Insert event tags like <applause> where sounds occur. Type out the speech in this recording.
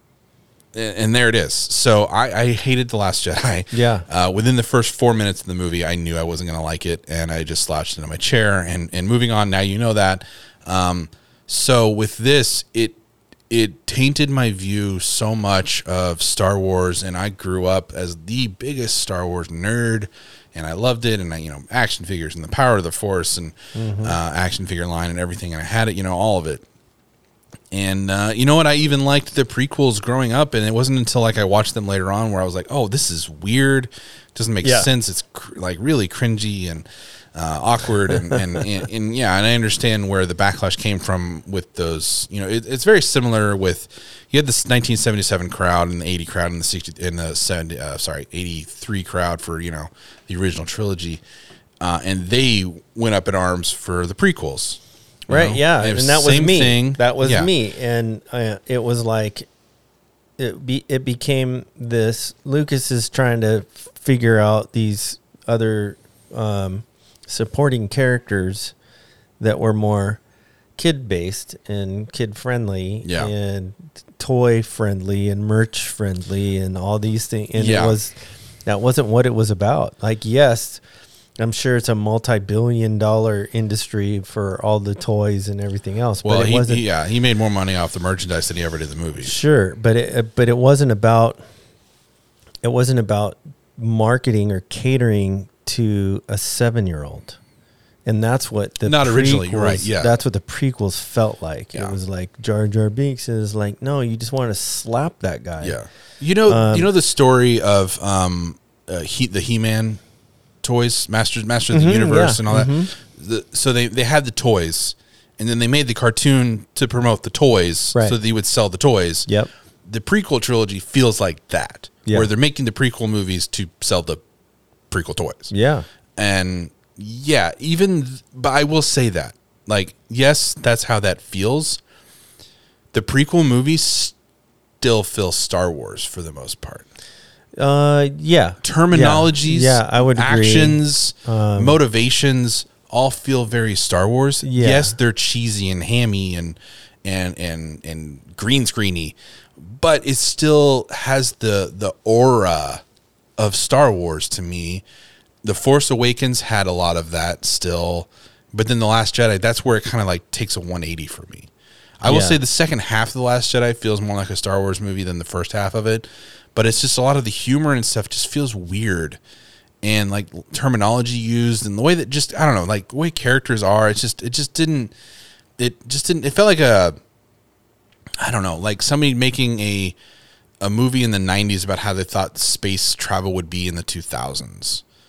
and there it is. So I, I hated The Last Jedi. Yeah. Uh, within the first four minutes of the movie, I knew I wasn't going to like it, and I just slouched into my chair. And, and moving on, now you know that. Um, so with this, it it tainted my view so much of Star Wars, and I grew up as the biggest Star Wars nerd, and I loved it, and I you know action figures and the power of the Force and uh, action figure line and everything, and I had it, you know, all of it. And uh, you know what? I even liked the prequels growing up, and it wasn't until like I watched them later on where I was like, "Oh, this is weird. Doesn't make Yeah. sense. It's cr- like really cringy and uh, awkward." And, <laughs> and, and and yeah, and I understand where the backlash came from with those. You know, it, it's very similar with you had this 1977 crowd and the 80 crowd and the 60 and the 70 uh, sorry 83 crowd for you know the original trilogy, uh, and they went up in arms for the prequels. you right know? yeah It and that was same me thing. that was Yeah. me and uh, it was like it be it became this lucas is trying to figure out these other um, supporting characters that were more kid based and kid friendly Yeah. and toy friendly and merch friendly and all these things and Yeah. it was that wasn't what it was about like yes i'm sure it's a multi-billion dollar industry for all the toys and everything else Well, but it he, wasn't he- yeah, he made more money off the merchandise than he ever did the movies. Sure, but it but it wasn't about it wasn't about marketing or catering to a seven year old, and that's what the Not originally, you're right, prequels- yeah. that's what the prequels felt like. Yeah. It was like Jar Jar Binks is like, no, you just want to slap that guy. Yeah, Um, you know, you know the story of um, uh, he the He Man toys, Masters Master of the Universe, yeah, and all that. The, so they they had the toys, and then they made the cartoon to promote the toys, Right. so that you would sell the toys. Yep. The prequel trilogy feels like that, Yeah. where they're making the prequel movies to sell the prequel toys. yeah, and yeah even th- but i will say that like yes that's how that feels the prequel movies still feel star wars for the most part uh, yeah. terminologies Yeah, yeah I would agree. Um, actions motivations all feel very star wars Yeah. yes they're cheesy and hammy and and and and green screeny but it still has the the aura of star wars to me the force awakens had a lot of that still but then the last jedi that's where it kind of like takes a 180 for me i will Yeah. say the second half of the last jedi feels more like a star wars movie than the first half of it but it's just a lot of the humor and stuff just feels weird and like terminology used and the way that just i don't know like the way characters are it's just it just didn't it just didn't it felt like a i don't know like somebody making a a movie in the 90s about how they thought space travel would be in the 2000s